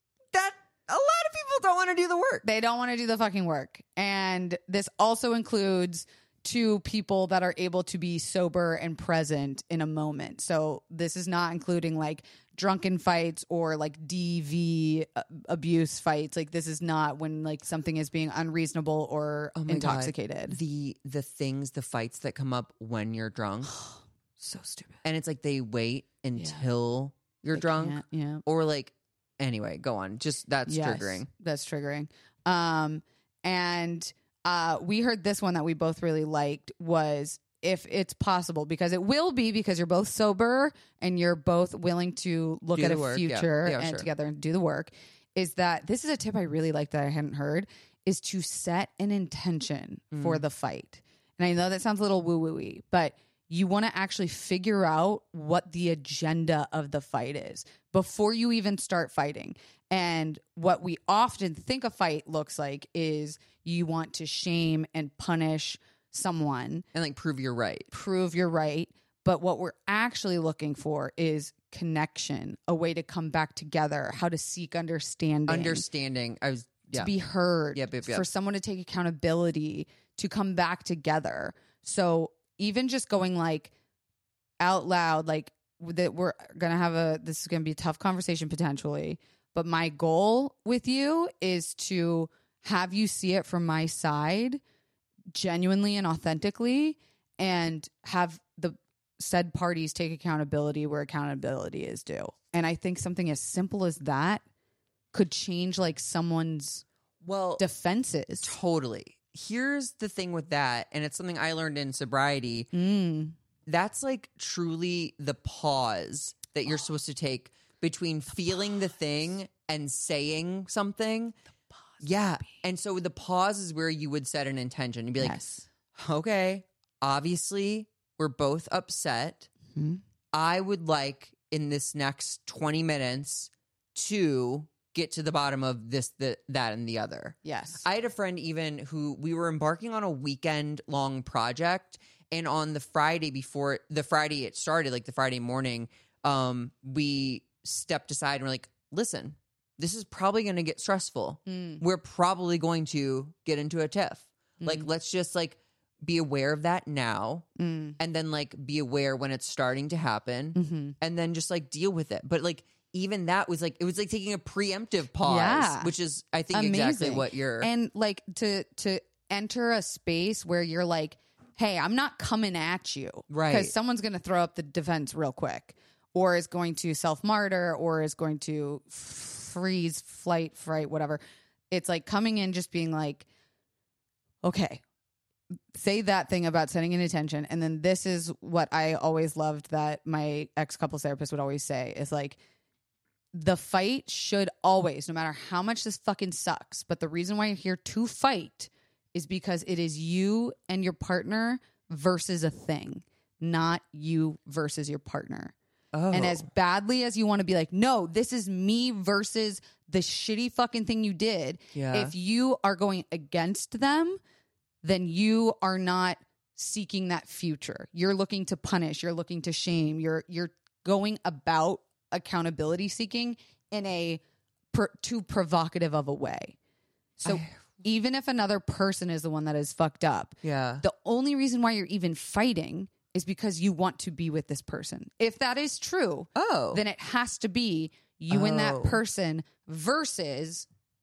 that a lot of people don't want to do the work. They don't want to do the fucking work. And this also includes two people that are able to be sober and present in a moment. So this is not including like drunken fights or like DV a- abuse fights. Like this is not when like something is being unreasonable or Oh my God. intoxicated. The the things, the fights that come up when you're drunk. So stupid. And it's like they wait until you're They drunk. can't- Yeah. Or like anyway, go on. Just that's Yes, triggering. That's triggering. Um, and uh, we heard this one that we both really liked was if it's possible because it will be because you're both sober and you're both willing to look Do at the a work, yeah. future Yeah, and sure. together and do the work. Is that this is a tip I really like that I hadn't heard is to set an intention for the fight. And I know that sounds a little woo woo y, but you want to actually figure out what the agenda of the fight is before you even start fighting. And what we often think a fight looks like is you want to shame and punish someone, And like prove you're right. prove you're right. But what we're actually looking for is connection, a way to come back together, how to seek understanding Understanding. I was yeah. to be heard, Yep, yep, yep. for someone to take accountability, to come back together. So even just going like out loud, like that we're gonna have a this is gonna be a tough conversation potentially, but my goal with you is to have you see it from my side genuinely and authentically and have the said parties take accountability where accountability is due. And I think something as simple as that could change like someone's well defenses. Totally. Here's the thing with that, and it's something I learned in sobriety. Mm. that's like truly the pause that you're supposed to take between feeling the thing and saying something. yeah. And so the pause is where you would set an intention. You'd be like, yes. okay, obviously we're both upset. Mhm. I would like in this next 20 minutes to get to the bottom of this, the, that, and the other. Yes. I had a friend even who we were embarking on a weekend long project and on the Friday before the Friday it started, like the Friday morning, um, we stepped aside and were like, listen, this is probably gonna get stressful. Mm. We're probably going to get into a tiff. Like, Mm. let's just like be aware of that now Mm. and then like be aware when it's starting to happen Mhm. and then just like deal with it. But like even that was like it was like taking a preemptive pause, Yeah. which is I think exactly Amazing. what you're And like to to enter a space where you're like, hey, I'm not coming at you, Right. Because someone's going to throw up the defense real quick, or is going to self martyr, or is going to f- freeze, flight, fright, whatever. It's like coming in, just being like, okay. Say that thing about setting an intention. And then this is what I always loved that my ex couple therapist would always say is like, the fight should always, no matter how much this fucking sucks, but the reason why you're here to fight is because it is you and your partner versus a thing, not you versus your partner. oh. And as badly as you want to be like, no, this is me versus the shitty fucking thing you did, yeah. if you are going against them, then you are not seeking that future. You're looking to punish, you're looking to shame, you're you're going about accountability seeking in a per, too provocative of a way. So I- even if another person is the one that is fucked up, yeah. the only reason why you're even fighting is because you want to be with this person. If that is true, oh. then it has to be you and Oh. that person versus